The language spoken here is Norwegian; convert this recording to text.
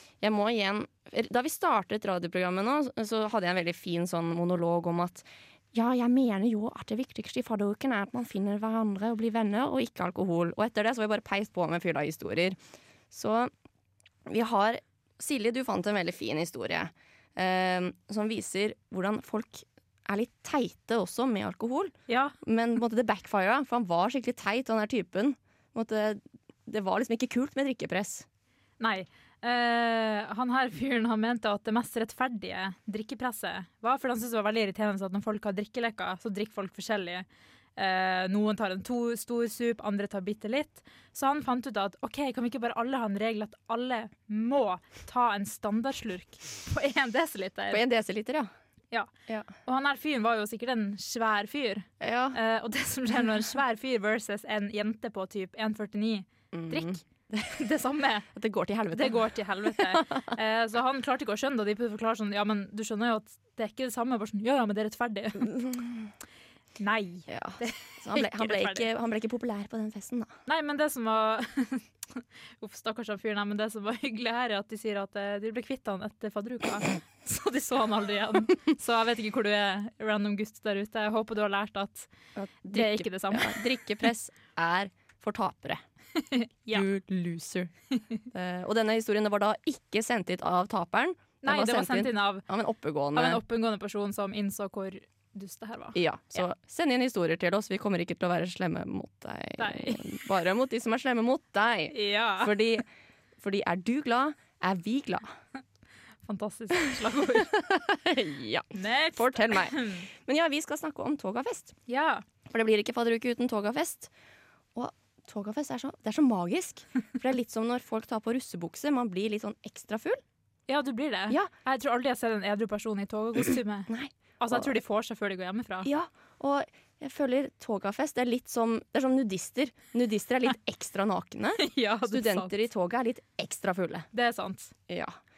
jeg må igjen Da vi startet radioprogrammet nå, så hadde jeg en veldig fin sånn monolog om at Ja, jeg mener jo at det viktigste i fadderuken er at man finner hverandre og blir venner, og ikke alkohol. Og etter det så har vi bare peist på med fylla historier. Så vi har Silje, du fant en veldig fin historie eh, som viser hvordan folk er litt teite også med alkohol. Ja. Men på en måte, det backfira, for han var skikkelig teit, han der typen. På en måte, det var liksom ikke kult med drikkepress. Nei. Eh, han her fyren han mente at det mest rettferdige drikkepresset var fordi han syntes det var veldig irriterende at når folk har drikkeleker, så drikker folk forskjellig. Eh, noen tar en to, stor sup, andre tar bitte litt. Så han fant ut at ok, kan vi ikke bare alle ha en regel at alle må ta en standardslurk på én På desiliter? én desiliter, ja. Og han her fyren var jo sikkert en svær fyr. ja. Eh, og det som skjer når en svær fyr versus en jente på typ 1,49 drikk det samme At det går til helvete. det går til helvete. Eh, så han klarte ikke å skjønne det. og De prøvde å forklare sånn, ja, men du skjønner jo at det er ikke det samme. Bare sånn, ja, ja, men det er rettferdig. Nei. Ja. Så han ble, han, ble Ikke ikke, han ble ikke populær på den festen, da. Nei, men det som var Uff, stakkars han fyren her, men det som var hyggelig her, er at de sier at eh, de ble kvitt han etter fadderuka. Så de så han aldri igjen. Så jeg vet ikke hvor du er, random gutt der ute. Jeg håper du har lært at det er ikke det samme. Ja, drikkepress er for tapere. Ja. You loser. Eh, og denne historien var da ikke sendt hit av taperen. Den Nei, det var sendt inn av, av en oppegående. av en oppegående person som innså hvor dust det her var. ja, så send inn historier til oss. Vi kommer ikke til å være slemme mot deg. Nei. Bare mot de som er slemme mot deg. Ja. Fordi, fordi er du glad, er vi glad. Fantastisk slagord. ja. Next. Fortell meg. Men ja, vi skal snakke om togafest. Ja. For det blir ikke fadderuke uten togafest. Og togafest er så, det er så magisk. For det er litt som når folk tar på russebukse. Man blir litt sånn ekstra full. Ja, du blir det. Ja. Jeg tror aldri jeg har sett en edru person i togakostyme. Nei. Altså, jeg tror de får seg før de går hjemmefra. Ja, og jeg føler togafest det er litt som, det er som nudister. Nudister er litt ekstra nakne. ja, Studenter i toget er litt ekstra fulle. Det er sant. Ja.